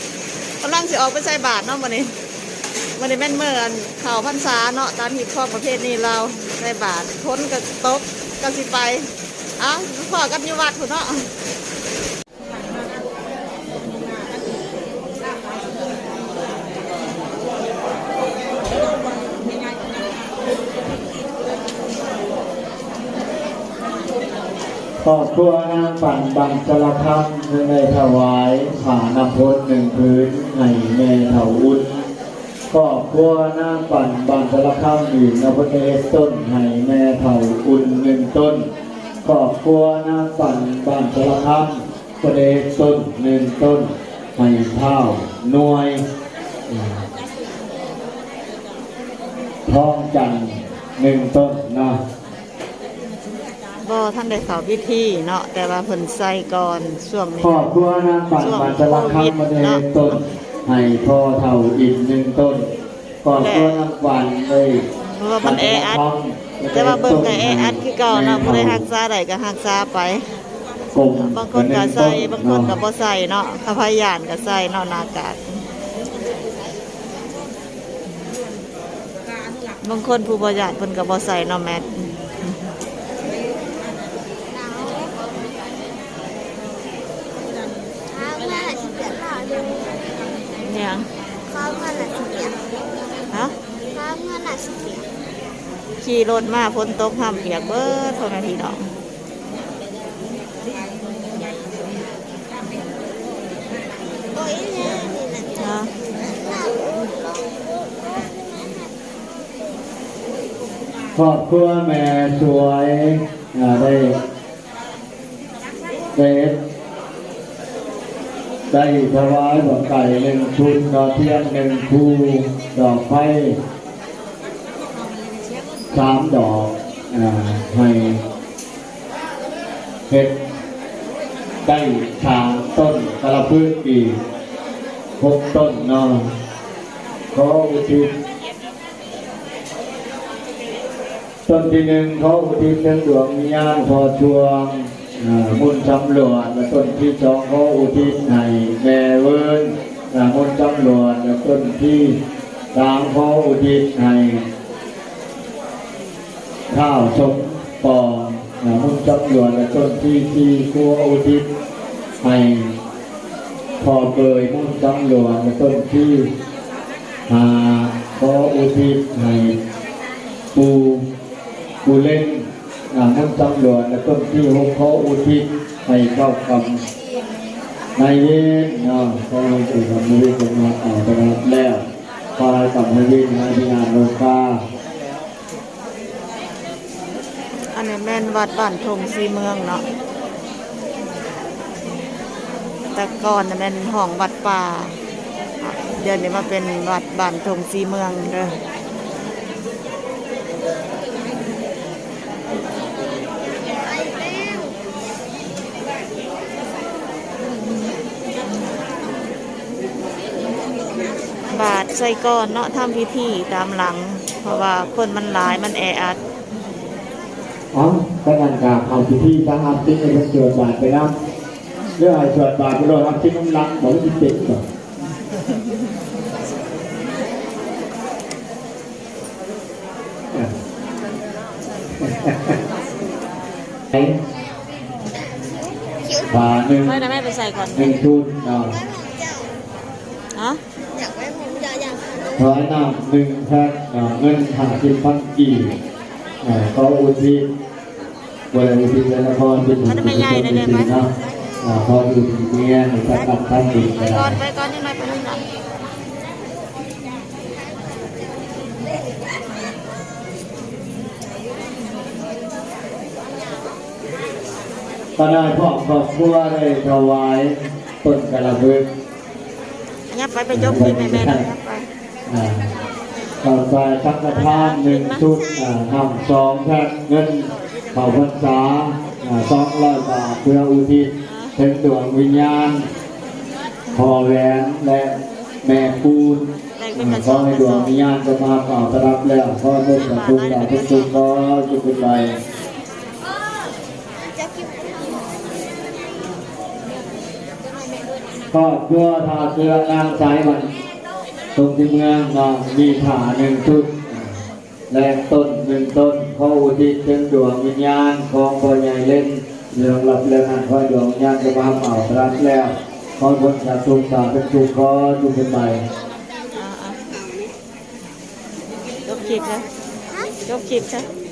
กำลังสิออกไปใส่บาทเนาะวันนี้วันนี้แม่นเมื่อนเข่าพรรษาเนาะตามหีบข้อปประเภทนี้เราใส่บาทพ้นกับโต๊ะกับสิไปเอ้าพ่อกันยูวัดคุณเนาะ รอบครัวนางปั่นบังจรคำในถวายผ่านำพลหนึ่งพื้นให้แม่เถาอุ่นครอบครัวนางปั่นบังจรคำอยู่นพเทศต้นให้แม่เถาอุ่นหนึ่งต้นครอบครัวนางปั่นบังจรคำประเดชต้นหนึ่งต้นให้เท่าหน่วยทองจันทร์หนึ่งต้นเนาะ บ่ท่านได้เข้าพิธีเนาะแต่ว่าเพิ่นใส่ก่อนช่วงนี้ ครอบครัวนางปั่นปันจะรักข้ามประเทศต้นให้พ่อเท่าอีกหนึ่งต้นครอบครัวนางปั่นเลยเพราะว่ามันแออัดแต่ว่าเบิ่งก็แออัดคือเก่าเนาะผู้ใดรักษาได้ก็รักษาไปกลมบางคนก็ใส่บางคนก็บ่ใส่เนาะข้าพยานก็ใส่เนาะหน้ากากบางคนผู้บ่ญาติเพิ่นก็บ่ใส่เนาะแมส ข้าวเมื่อไหร่สิเปลี่ยนข้าวดู เนี่ย ข้าวเมื่อไหร่สิเปลี่ยน ฮะ ข้าวเมื่อไหร่สิเปลี่ยนขี่รถมาฝนตกห้ามเปียกเบิดพ่อแม่พี่น้องโอ้ยเนี่ยนี่นะจ๊ะเนาะข้าวอู้ลองอู้อู้ครอบครัวแม่สวยอ่าได้ได้ได้ถวายดอกไก่หนึ่งชุดดอกเทียนหนึ่งคู่ดอกไฟ สามดอกให้เฮ็ดได้สามต้นกระพืชอีกหกต้นนาะขออุทิศต้นที่หนึ่งเขาอุทิศเรื่องดวงวิญญาณพอช่วงอ่ามุนจำรวจและต้นที่สองเขาอุทิศให้แม่เวิร์นอ่มุนจำรวจและต้นที่สามเขาอุทิศให้ ข้าวสมปองอ่ามุนจำรวจและต้นที่สี่ครัวอุทิศให้พอเกยมุนจำรวจและต้นที่หาขาอุทิศให้ปูปูเล่นอ่ามุนตำรวจและต้นที่หกขาอุทิศให้เข้ากับนายเวรเนะเขาลงสู่ทำนิเป็นมาเอาไปรับแล้วพายกับนายเวรนายที่งานโลกา อันนี้แม่นวัดบ้านทงสีเมืองเนาะแต่ก่อนแม่นห้องวัดป่า เดี๋ยวนี้มาเป็นวัดบ้านทงสีเมืองเด้อไปแล้วบาทใส่ก่อนเนาะทำพิธีตามหลัง เพราะว่าคนมันหลายมันแออัด อ๋อก็นั่นกาเอาที่ที่ทางอาทิตย์ในเป็นสวดบาทไปนะเรื่องไอ้สวดบาทไปโดนอาทิตย์น้ำลังบอกว่าที่เจ็ดก่อนไอ้บาทหนึ่งไม่ได้แม่ไปใส่ก่อนหนึ่งชุดเนาะไว้ผมเจ้าฮะอยากไว้ผมเจ้าอยากทำดูร้อยน้ำหนึ่งแพ็คเนาะเงินห้าสิบพันกี่ เอ่อเขาอุทิศบริอุทิศและพรเป็นบุญกุศลเป็นสิ่งเนาะอ่าพออยู่ที่เมียในสักกับท่านดีไปก็ก่อนไปก่อนยังไงไปนี่นะก็ได้พ่อครอบครัวได้ถวายต้นกระเบื้องยับไปไปยกที่แม่แม่นะยับไป ต่อไปสังฆทานหนึ่งชุดอ่าทำสองแพ็คเงินเผ่าพรรษาอ่าสองร้อยบาทเพื่ออุทิศถึงดวงวิญญาณพ่อแหวนและแม่คูนกระขอให้ดวงวิญญาณจะมาเก่าตรับแล้วขอให้ทุกทุกข์ทุกทุกข์ขอจุไปเจ้าคิดว่าทำครอทาเสื้อนางสายมัน ตรงที่เมืองนาะมีถาหนึ่งชุด แรงต้นหนึ่งต้นเขออุทิศถึงดวงวิญญาณของพ่อใหญ่เล่นเรื่องหลับเรื่องหันพ่อดวงวิญญาณจะมาเป่ารักแล้วขอพ้นจากทุสาเป็นทุข์ขอจุกเป็นใหม่อ่าอ่าจบคลิปแล้วฮะจบคลิปจ้ะ